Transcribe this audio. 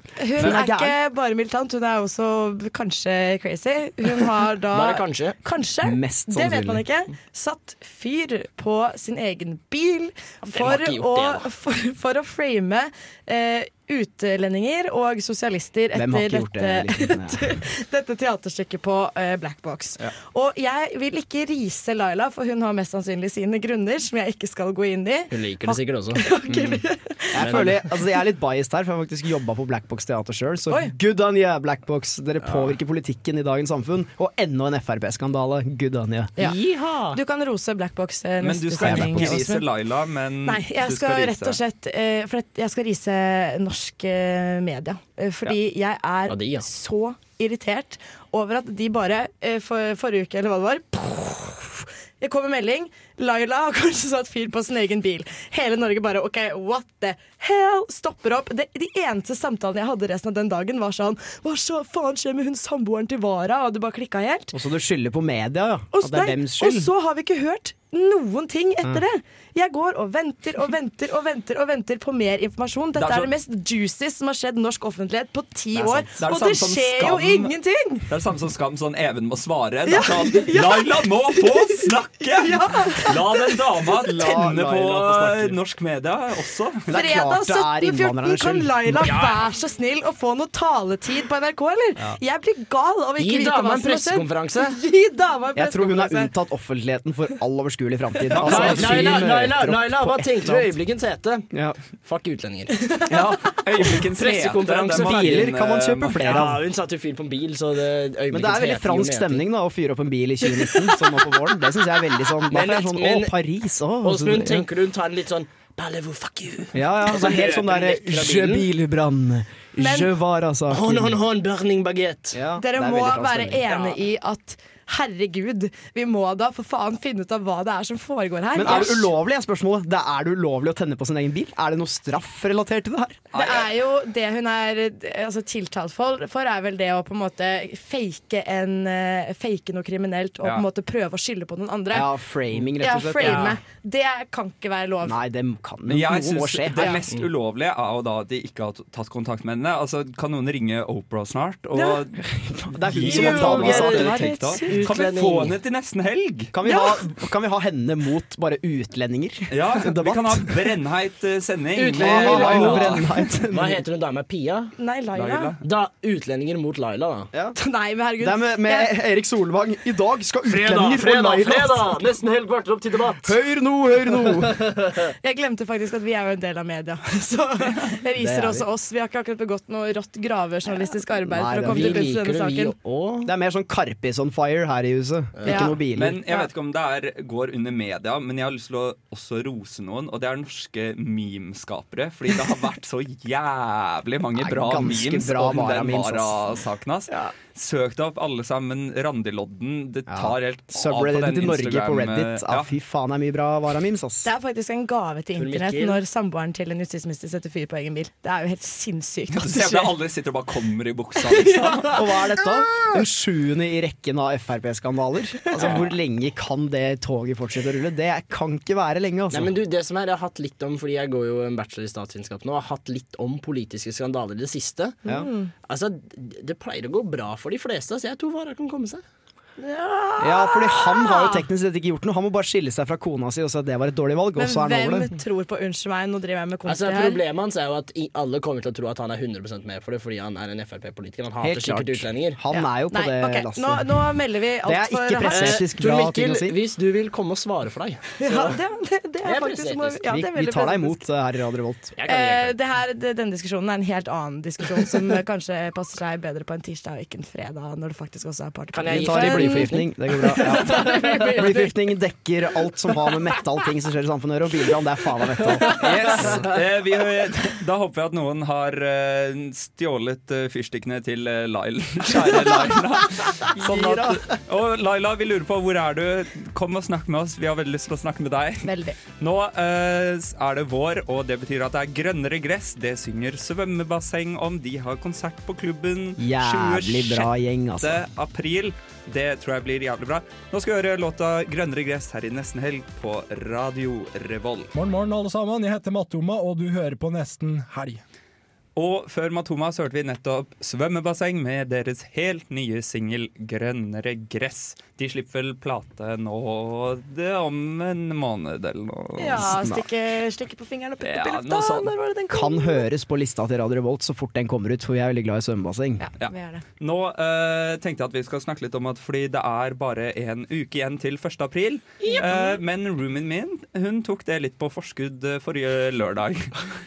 Hun er er ikke gæren. bare militant, hun er også kanskje crazy. Hun har da Bare kanskje. Kanskje. Mest det vet man sannsynlig. ikke. Satt fyr på sin egen bil har for ikke å, gjort for, for å frame eh, utlendinger og sosialister Hvem har ikke etter gjort dette, det, etter dette teaterstykket på eh, Black Box. Og jeg vil ikke rise Laila, for hun har mest sannsynlig sine grunner, som jeg ikke skal gå inn i. Hun liker det sikkert også. jeg, føler, altså, jeg er litt biased her, for jeg har faktisk jobba på Blackbox teater sjøl. Så good on you, Blackbox. Dere påvirker politikken i dagens samfunn. Og enda en Frp-skandale. Good on you. Ja. Du kan rose Black Box eh, Men du neste skal sending. ikke Åsmund. rise Laila, men Nei, jeg Mm, du skal, rett og slett eh, For at jeg skal rise norsk eh, media. Eh, fordi jeg er Av de, ja. så irritert over at de bare eh, for, Forrige uke, eller hva det var poff, Det kom en melding. Laila har kanskje satt fyr på sin egen bil. Hele Norge bare OK, what the hell? Stopper opp. Det, de eneste samtalene jeg hadde resten av den dagen, var sånn Hva så faen skjer med hun samboeren til Vara? Og det bare klikka helt. Og så du skylder på media, ja. Og, At det er nei, dems og skyld. så har vi ikke hørt noen ting etter Mm. det. Jeg går og venter og venter og venter og venter på mer informasjon. Dette er, Det er så- det mest juicy som har skjedd norsk offentlighet på ti Det er år. sant. Det er det og det samme som skjer Skam. jo ingenting! Det er det samme som Skam, sånn Even må svare. Det Ja, er sånn, Laila må få snakke! La den dama La tenne Laila på få snakke. norsk media også. Fredag 17.14 kan Laila være så snill å få noe taletid på NRK, eller? Ja. Jeg blir gal av ikke Gi vite dama en hva som har skjedd. pressekonferanse. Gi dama en Jeg tror hun er pressekonferanse. unntatt offentligheten for all overskuelig framtid. Laila, Altså, Laila, hun Laila, møter opp Laila, på hva et tenkte du eller i annet. øyeblikket hete? Ja. Fuck utlendinger. Øyeblikkens Pressekonferanse. hete, den må være Biler kan man din, kjøpe eh, flere av. Ja, hun satte jo fyr på en bil, så det Men det er veldig fransk stemning da å fyre opp en bil i 2019, sånn nå på våren. Det syns jeg er veldig sånn. Men- Derfor er det sånn Å, men- Paris, å. Åsmund, tenker du hun tar en litt sånn Parlez-vous, fuck you? Ja, ja. Og Det er helt løper sånn derre vekk fra Je bilen. bilbrann, Men- je altså. vara-sak. Hånd, hånd, hånd, burning baguette. Dere må være enige i at herregud, vi må da for faen finne ut av hva det er som foregår her. Men er det ulovlig, er spørsmålet. Det er det ulovlig å tenne på sin egen bil? Er det noe straff relatert til det her? Det er jo det hun er eh, altså, tiltalt for, for, er vel det å på en måte fake, en, eh, fake noe kriminelt og Ja. på en måte prøve å skylde på noen andre. Ja, framing, rett og slett. Ja, frame. Det kan ikke være lov. Nei, det kan Men jeg Noe må synes skje. Mm. Det Ja. mest ulovlige er jo da at de ikke har tatt kontakt med henne. Altså, Kan noen ringe Oprah snart? Og Ja. Det er hun som har tatt med seg alt det du tenkte av. Kan vi få henne til nesten helg? Kan vi, ha, kan vi ha henne mot bare utlendinger? Ja, vi Debatt. kan ha brennheit eh, sending. Utlendinger Hva- hva- Hva heter hun dama? Pia? Nei, Laila. Da, utlendinger mot Laila, da. Nei, men herregud. Det er med, med Jeg- Erik Solvang. I dag skal Fredag, utlendinger få fredag, Laila. fredag! Nesten helt kvarter opp til debatt. Hør nå, hør nå! Jeg glemte faktisk at vi er jo en del av media. Så jeg Det er riser vi. også oss. Vi har ikke akkurat begått noe rått gravejournalistisk arbeid for å det er- komme til bunns i denne saken. Det er mer sånn Karpis on fire. culture her i huset. Ikke noe biler. Men jeg vet ikke om det er, går under media, men jeg har lyst til å også rose noen, og det er norske memeskapere. Fordi det har vært så jævlig mange Det er bra ganske memes bra om den altså. Vara-memes, ass. Vara-saken hans. Søk deg opp, alle sammen. Randelodden. Det tar helt av på Subredditen den til Norge på Instagram. eh, Reddit. Ah, Ja. fy faen, det er mye bra varamims, ass. Det er faktisk en gave til Tor internett Mikkel. når samboeren til en justisminister setter fyr på egen bil. Det er jo helt sinnssykt. at det Så Se for deg skjer. alle sitter og bare kommer i buksa. Liksom. Og hva er dette? Den sjuende i rekken av Frp-skandaler. Altså, Hvor lenge kan det toget fortsette å rulle? Det kan ikke være lenge, altså. Nei, men du, det som er, Jeg har hatt litt om, fordi jeg går jo en bachelor i statsvitenskap nå, og har hatt litt om politiske skandaler i det siste. Ja. Altså, d- Det pleier å gå bra for de fleste. Altså, jeg tror Vara kan komme seg. Ja, fordi han Ah! har jo teknisk sett ikke gjort noe. Han må bare skille seg fra kona si og si at det var et dårlig valg, og så er han Men over hvem det. tror på 'unnskyld meg, nå driver jeg med Altså, konsti her'? Problemet hans er jo at i- alle kommer til å tro at han er 100 med for det fordi han er en Frp-politiker. Han hater Helt klart. sikkert utlendinger. Han er jo på Nei, det ok, lasset. Nå, nå melder vi alt for hardt. presseetisk Eh, Tor bra Mikkel, ting å si. Hvis du vil komme og svare for deg. så- Ja, det, det, det Det er er faktisk presseetisk. noe- ja, vi, det vi er veldig tar deg presseetisk. imot eh, her i Radio Revolt. Eh, det her, det, denne diskusjonen er en helt annen diskusjon, som kanskje passer seg bedre på en tirsdag og ikke en fredag, når det faktisk også er party. Kan jeg gi tar i blyforgiftning. Det går bra. Ja. Blyforgiftning dekker alt som har med metallting som skjer i samfunnet å gjøre, og bilbrann det er faen av metall. Yes. Eh, vi, da håper jeg at noen har eh, stjålet eh, fyrstikkene til eh, Lail. Kjære Laila. Sånn at, og Laila, vi lurer på hvor er du? Kom og snakk med oss. Vi har veldig lyst til å snakke med deg. Nå eh, er det vår, og det betyr at det er grønnere gress. Det synger svømmebasseng om. De har konsert på klubben Jævlig bra gjeng, altså. 26. april. Det tror jeg blir jævlig bra. Nå skal vi høre låta 'Grønnere gress' her i nesten helg på Radio Revolt. Morgen, morgen, alle sammen. Jeg heter Mattoma, og du hører på Nesten Helg. Og før Matoma så hørte vi nettopp Svømmebasseng med deres helt nye singel 'Grønnere gress'. De slipper vel plate nå det er om en måned eller noe. Ja, snart. stikke, stikke på fingeren og putte opp i Ja, lufta. noe sånt. Når var det den kom? Kan høres på lista til Radio Revolt så fort den kommer ut, for vi er veldig glad i svømmebasseng. Ja. Nå eh, tenkte jeg at vi skal snakke litt om at fordi det er bare en uke igjen til 1. april. Eh, men roomien min hun tok det litt på forskudd eh, forrige lørdag.